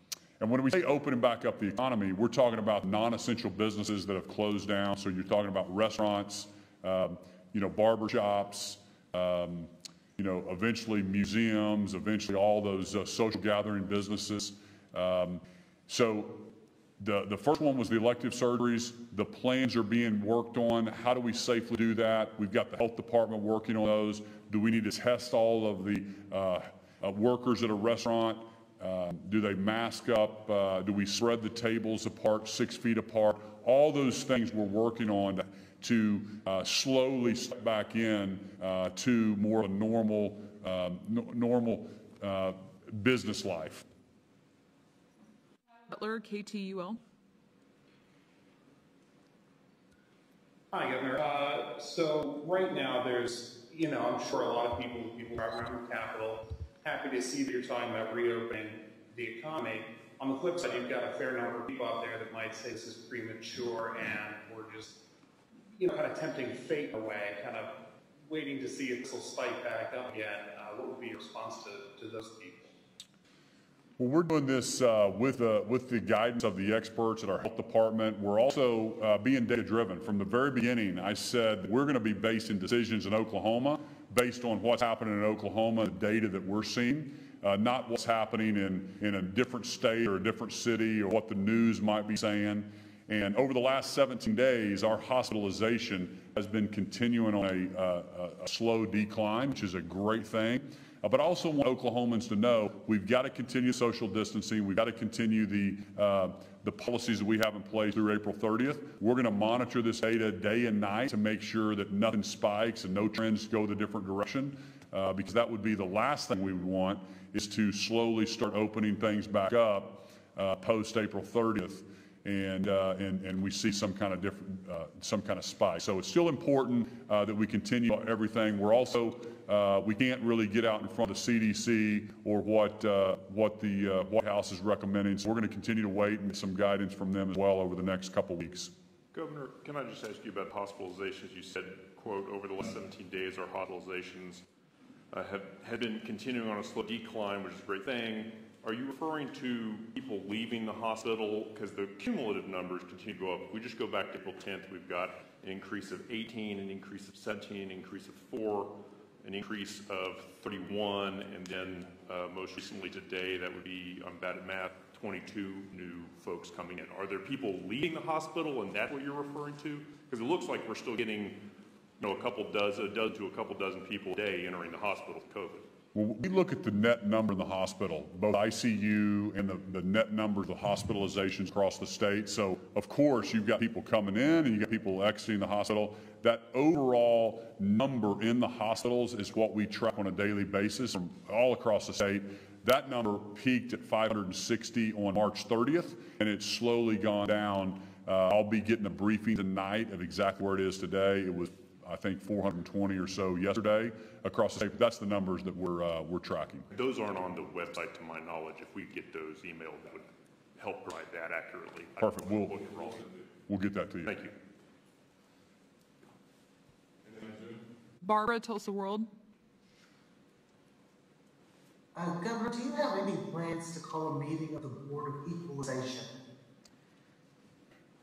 and when we say opening back up the economy, we're talking about non-essential businesses that have closed down. So you're talking about restaurants, um, you know, barber shops, um, you know, eventually museums, eventually all those uh, social gathering businesses. Um, so the, the first one was the elective surgeries. The plans are being worked on. How do we safely do that? We've got the health department working on those. Do we need to test all of the uh, uh, workers at a restaurant? Uh, do they mask up? Uh, do we spread the tables apart, six feet apart? All those things we're working on to, to uh, slowly step back in uh, to more of a normal, um, normal business life. Butler, KTUL. Hi, Governor. Uh, so right now, there's, you know, I'm sure a lot of people, people around the Capitol, happy to see that you're talking about reopening the economy. On the flip side, you've got a fair number of people out there that might say this is premature and we're just, you know, kind of tempting fate away, kind of waiting to see if this will spike back up again. Uh, what would be your response to, to those people? Well, we're doing this uh, with, uh, with the guidance of the experts at our health department. We're also uh, being data driven. From the very beginning, I said we're going to be basing decisions in Oklahoma based on what's happening in Oklahoma, the data that we're seeing, uh, not what's happening in, in a different state or a different city or what the news might be saying. And over the last 17 days, our hospitalization has been continuing on a, uh, a slow decline, which is a great thing. Uh, but I also want Oklahomans to know we've got to continue social distancing. We've got to continue the, uh, the policies that we have in place through April 30th. We're going to monitor this data day and night to make sure that nothing spikes and no trends go the different direction. Uh, because that would be the last thing we would want is to slowly start opening things back up uh, post April 30th and, uh, and, and we see some kind of different, uh, some kind of spike. So it's still important uh, that we continue everything. We're also, uh, we can't really get out in front of the CDC or what, uh, what the uh, White House is recommending. So we're going to continue to wait and get some guidance from them as well over the next couple weeks. Governor, can I just ask you about hospitalizations? You said, quote, over the last 17 days, our hospitalizations have, have been continuing on a slow decline, which is a great thing. Are you referring to people leaving the hospital? Because the cumulative numbers continue to go up. If we just go back to April 10th, we've got an increase of 18, an increase of 17, an increase of 4, an increase of 31, and then uh, most recently today, that would be, I'm bad at math, 22 new folks coming in. Are there people leaving the hospital, and that's what you're referring to? Because it looks like we're still getting, you know, a couple dozen, a dozen to a couple dozen people a day entering the hospital with COVID. We look at the net number in the hospital, both ICU and the, the net numbers of hospitalizations across the state. So, of course, you've got people coming in and you've got people exiting the hospital. That overall number in the hospitals is what we track on a daily basis from all across the state. That number peaked at 560 on March 30th, and it's slowly gone down. Uh, I'll be getting a briefing tonight of exactly where it is today. It was I think 420 or so yesterday across the state. That's the numbers that we're, uh, we're tracking. Those aren't on the website to my knowledge. If we get those emailed, that would help provide that accurately. Perfect. We'll, we'll get that to you. Thank you. Barbara, Tulsa World. Uh, Governor, do you have any plans to call a meeting of the Board of Equalization?